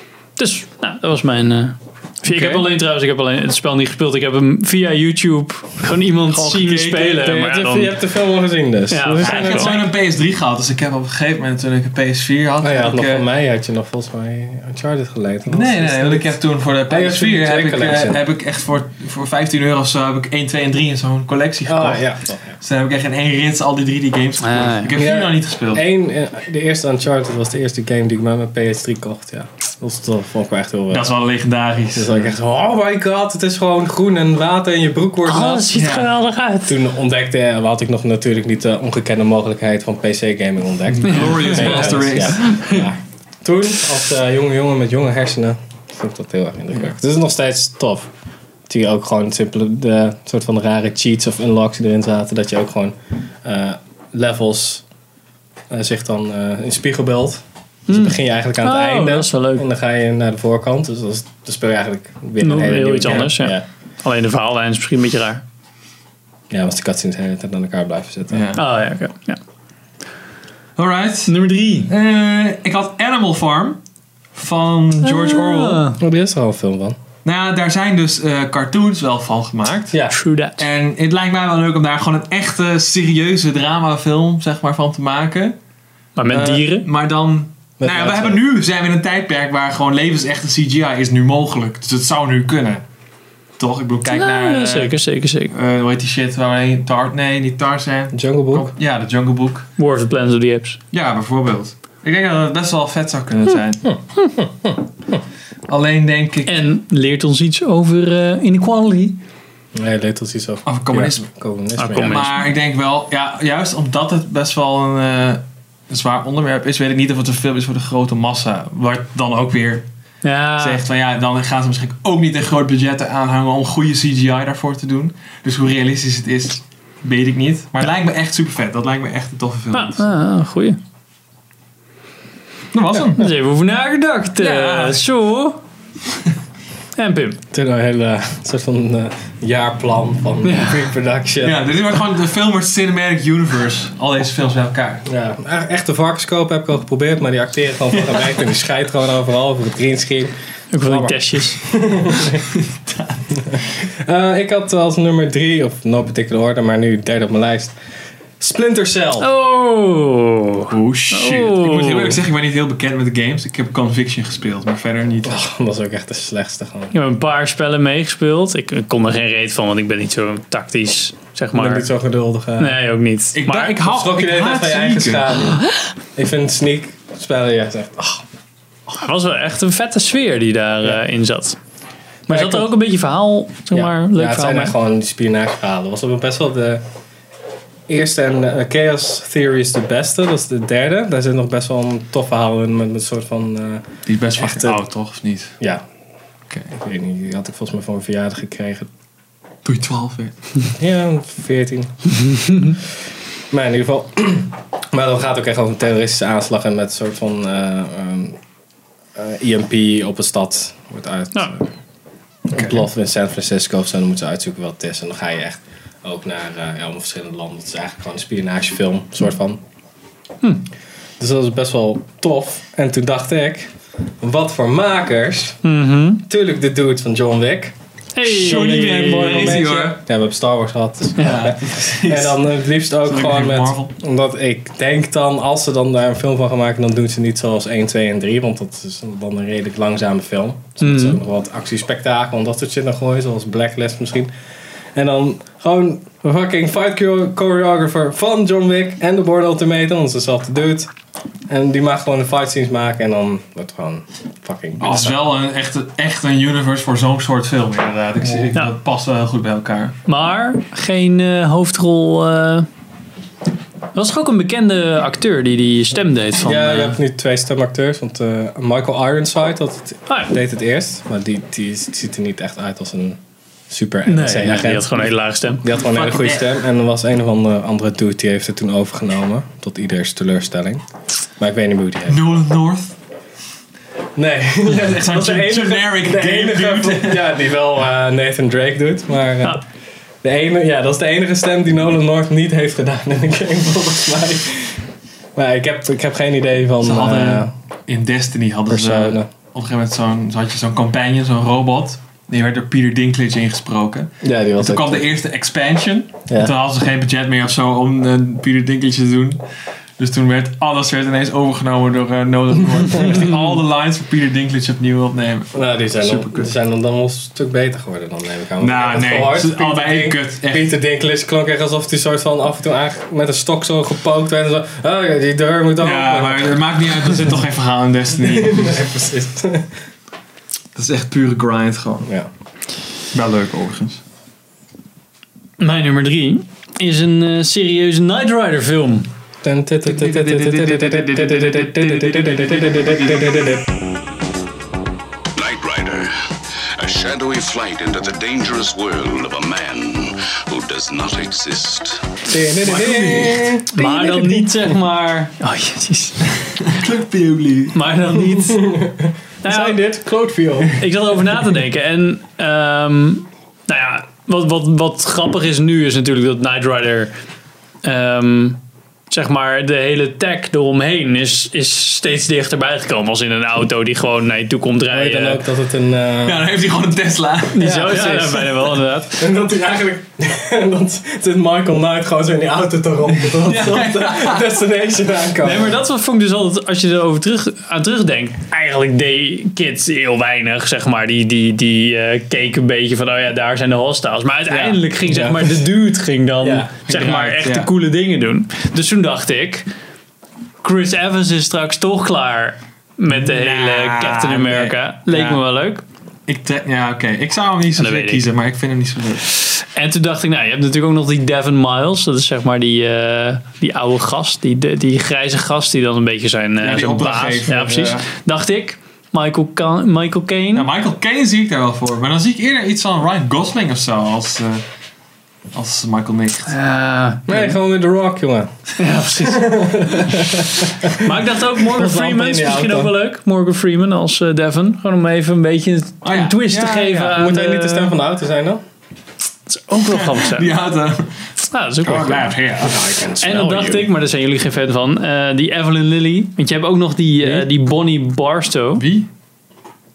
Dus, nou, dat was mijn... eh, Ik heb alleen trouwens, ik heb alleen het spel niet gespeeld. Ik heb hem via YouTube gewoon iemand Gewoon zien gekeken. spelen. Maar je, hebt ja, de- dan, je hebt de film al gezien dus. Ja, Dat is ja, Ik heb Wel. zo'n PS3 gehad, dus ik heb op een gegeven moment toen ik een PS4 had. Nou ja, heb ik, nog eh, van mij had je nog volgens mij Uncharted geleid. Nee, nee, want ik heb toen voor de Oh, hebt toen die PS4 heb ik, eh, collection. heb ik echt voor, voor 15 euro of zo heb ik 1, 2 en 3 in zo'n collectie gekocht. Oh, ja. Dus dan heb ik echt in één rits al die drie die games gekocht. Ah, ja. Ik heb Ja. vier nog niet gespeeld. Eén, eh, de eerste Uncharted was de eerste game die ik met mijn PS3 kocht, ja. Dat is toch- vond ik wel echt heel wel. Dat is wel legendarisch. Dus dat ik echt zo, oh my god, het is gewoon groen en water en je broek wordt Oh, dat nat. ziet er Ja. geweldig uit. Toen ontdekte, eh, had ik nog natuurlijk niet de ongekende mogelijkheid van PC-gaming ontdekt. Glorious Nee, Master ja, Race. dus ja. Ja. Toen, als eh, jonge jongen met jonge hersenen, vond ik dat heel erg indrukwekkend. Dus Het is nog steeds tof. Dat je ook gewoon simpele, de soort van rare cheats of unlocks die erin zaten. Dat je ook gewoon eh, levels eh, zich dan eh, in spiegelbeeld. Dus dan begin je eigenlijk aan het Oh, einde. dat is wel leuk. En dan ga je naar de voorkant. Dus dat is- dan speel je eigenlijk weer Nog een hele heel nieuwe iets game. anders, ja. ja. Alleen de verhaallijn is misschien een beetje raar. Ja, want de cutscenes de hele tijd aan elkaar blijven zitten. Ja. Oh ja, oké. Ja. Alright. Nummer drie. Eh, ik had Animal Farm van George Ah. Orwell. Oh, er is er al een film van. Nou, ja, daar zijn dus eh, cartoons wel van gemaakt. Ja. True that. En het lijkt mij wel leuk om daar gewoon een echte serieuze dramafilm zeg maar, van te maken. Maar met Eh, dieren. maar dan... Met nou ja, we mensen. hebben nu, zijn we in een tijdperk waar gewoon levensechte CGI is nu mogelijk. Dus het zou nu kunnen. Toch? Ik bedoel, kijk Ja, naar... eh, zeker, zeker, zeker. eh, hoe heet die shit waar we heen? Tar nee, niet Tarzan. Jungle Book. Ja, de Jungle Book. War of the Planet of the Apes. Ja, bijvoorbeeld. Ik denk dat het best wel vet zou Hm. kunnen zijn. Alleen denk ik... En leert ons iets over eh, inequality. Nee, Little iets over. Over communisme. Ja, communisme. Ah, ja. kom maar. Maar ik denk wel, ja, juist omdat het best wel een, eh, een zwaar onderwerp is, weet ik niet of het een film is voor de grote massa. Wat dan ook weer Ja, zegt van ja, dan gaan ze misschien ook niet een groot budget aanhangen om goede CGI daarvoor te doen. Dus hoe realistisch het is, weet ik niet. Maar het lijkt me echt super vet. Dat lijkt me echt een toffe film. Ah, ah, goeie. Dat was hem. Daar is even over nagedacht. eh, Ja. Zo. En Pim. Toen een hele eh, soort van eh, jaarplan van pre-production. Ja. Ja, dit wordt gewoon de Filmer Cinematic Universe. Al deze films bij elkaar. e- Echte varkenskoop heb ik al geprobeerd, maar die acteren gewoon van gewerkt en die scheidt gewoon overal over het greenscreen. Ook wel die Jammer. testjes. Eh, ik had als nummer drie, of no particular order, maar nu derde op mijn lijst, Splinter Cell. Oh. Oh shit. Oh. Ik moet heel eerlijk zeggen, ik ben niet heel bekend met de games. Ik heb Conviction gespeeld, maar verder niet. Oh, dat is ook echt de slechtste gewoon. Ik heb een paar spellen meegespeeld. Ik, ik kon er geen reet van, want ik ben niet zo tactisch, zeg Ik ben maar. niet zo geduldig. eh. Nee, ook niet. Ik, maar maar, ik hou Schrok je de ik hele tijd haat van je eigen sneaken. schaduw. Ik vind sneak spellen juist echt... ah, het was wel echt een vette sfeer die daarin in zat. Maar Ja, zat er klopt. ook een beetje verhaal, zeg maar, leuk ja, het verhaal zijn echt bij? gewoon die spionageverhalen. Was ook best wel de eerste en eh, Chaos Theory is de beste. Dat is de derde. Daar zit nog best wel een tof verhaal in met met een soort van... eh, Die is best wel Echt, eh, oud, toch? Of niet? ja, Oké. ik weet niet. Die had ik volgens mij voor een verjaardag gekregen. Doe je 12 weer. Ja, 14. maar in ieder geval... maar dat gaat ook echt over een terroristische aanslag en met een soort van... eh, ehm, eh, EMP op een stad wordt uit... eh, Nou. ontploffen in San Francisco of zo. Dan moeten ze uitzoeken wat het is. En dan ga je echt ook naar eh, ja, allemaal verschillende landen. Het is eigenlijk gewoon een spionagefilm, soort van. Dus dat is best wel tof. En toen dacht ik, wat voor makers. Tuurlijk de dude van John Wick. Hey. Johnny Rambo, Een Is beetje. die hoor. Ja, we hebben Star Wars gehad. dus- Ja, en dan eh, het liefst ook Zo'n gewoon met... Marvel. Omdat ik denk dan, als ze dan daar een film van gaan maken... dan doen ze niet zoals 1, 2 en 3. Want dat is dan een redelijk langzame film. Dus dat is ook nog wat actiespektakel en dat soort shit nog gooien. Zoals Blacklist misschien. En dan gewoon een fucking fight choreo- choreographer van John Wick... en de Board Ultimatum, want het is dezelfde dude. En die mag gewoon de fight scenes maken. En dan wordt het gewoon fucking... Het is wel een, echt, echt een universe voor zo'n soort film, inderdaad. Ik, zie- ik, Ja. Dat past wel heel goed bij elkaar. Maar geen eh, hoofdrol eh, was toch ook een bekende acteur die die stem deed van... ja, eh, je hebt nu twee stemacteurs. Want eh, Michael Ironside had het, Ah, ja. deed het eerst. Maar die, die ziet er niet echt uit als een super Nee, NSC-agent. nee, die had gewoon een hele lage stem. Die had gewoon een hele goede stem. En er was een of andere, andere dude die heeft het toen overgenomen. Tot ieders teleurstelling. Maar ik weet niet meer hoe die heet. Nolan North. Nee. Echt zo'n generic de game enige- dude. Ja, die wel eh, Nathan Drake doet. Maar eh, Ah. de ene, ja, dat is de enige stem die Nolan North niet heeft gedaan in een game volgens mij. Maar ik heb, ik heb geen idee van... Ze hadden eh, in Destiny hadden ze personen. op een gegeven moment zo'n, zo had je zo'n campagne, zo'n robot. Die werd door Peter Dinklage ingesproken. ja, die was Toen ook kwam de eerste expansion. Ja. En toen hadden ze geen budget meer of zo om eh, Peter Dinklage te doen. Dus toen werd alles werd ineens overgenomen door eh Nolan North. Dus die al de lines van Peter Dinklage opnieuw opnemen. Nou, die zijn, dan, Superkut. die zijn dan, dan wel een stuk beter geworden dan, neem ik aan. Want Nou, ik heb het nee, gehoord. ze zijn Pieter allebei Dink- kut, echt. Pieter Dinklage klonk echt alsof hij soort van af en toe aange- met een stok zo gepookt werd. En zo, oh, die deur moet open. Ja, maar het maakt niet uit, er zit toch geen verhaal in Destiny. Nee, precies. Dat is echt pure grind gewoon. ja. Wel leuk overigens. Mijn nummer drie is een eh, serieuze Knight Rider film. Knight Rider, a shadowy flight into the dangerous world of a man who does not exist. Maar dan niet zeg maar... Oh jezus. Clubbeuglie. Maar dan niet... Nou ja, Zijn dit? Cloudfield. ik zat erover na te denken. En ehm, nou ja, wat, wat, wat grappig is nu is natuurlijk dat Knight Rider... ehm, zeg maar, de hele tech eromheen is, is steeds dichterbij gekomen. Als in een auto die gewoon naar je toe komt Weet dan rijden. ook dat het een... eh, Ja, dan heeft hij gewoon een Tesla. Die zo precies. ja, bijna wel inderdaad. En dat hij eigenlijk... dat zit Michael Knight gewoon zo in die auto te rompen. Dat dat Destination aankomt. Nee, maar dat wat vond ik dus altijd, als je erover terug, aan terugdenkt. Eigenlijk deed kids heel weinig, zeg maar. Die, die, die eh, keken een beetje van, oh ja, daar zijn de hostiles. Maar uiteindelijk ging, zeg Ja. maar, de dude ging dan, Ja. zeg maar, Inderdaad, echt ja. de coole dingen doen. Dus toen dacht ik, Chris Evans is straks toch klaar met de hele Captain nee. America. Leek Ja. me wel leuk. Ik trek, ja, oké. Ik zou hem niet zo Dat weet leuk ik. kiezen, maar ik vind hem niet zo leuk. En toen dacht ik, nou, je hebt natuurlijk ook nog die Devin Miles. Dat is zeg maar die, eh, die oude gast, die, die, die grijze gast die dan een beetje zijn, eh die zijn baas. opdrachtgever, Ja, precies. ja. Dacht ik, Michael, Ca- Michael Caine. Nou, Michael Caine zie ik daar wel voor. Maar dan zie ik eerder iets van Ryan Gosling of zo als, eh, als Michael Nick. Eh, Nee, gewoon weer The Rock, jongen. ja, precies. maar ik dacht ook, Morgan was wel Freeman in is die misschien auto. ook wel leuk. Morgan Freeman als eh, Devin. Gewoon om even een beetje een, Oh ja. een twist te Ja, geven. ja. aan Moet hij niet de Eh, stem van de auto zijn dan? Dat is ook wel grappig zijn. Die eh, auto. Nou, dat is ook Oh, wel grappig. En dan dacht ik, maar daar zijn jullie geen fan van, eh, die Evelyn Lilly. Want je hebt ook nog die, eh, Wie? die Bonnie Barstow. Wie?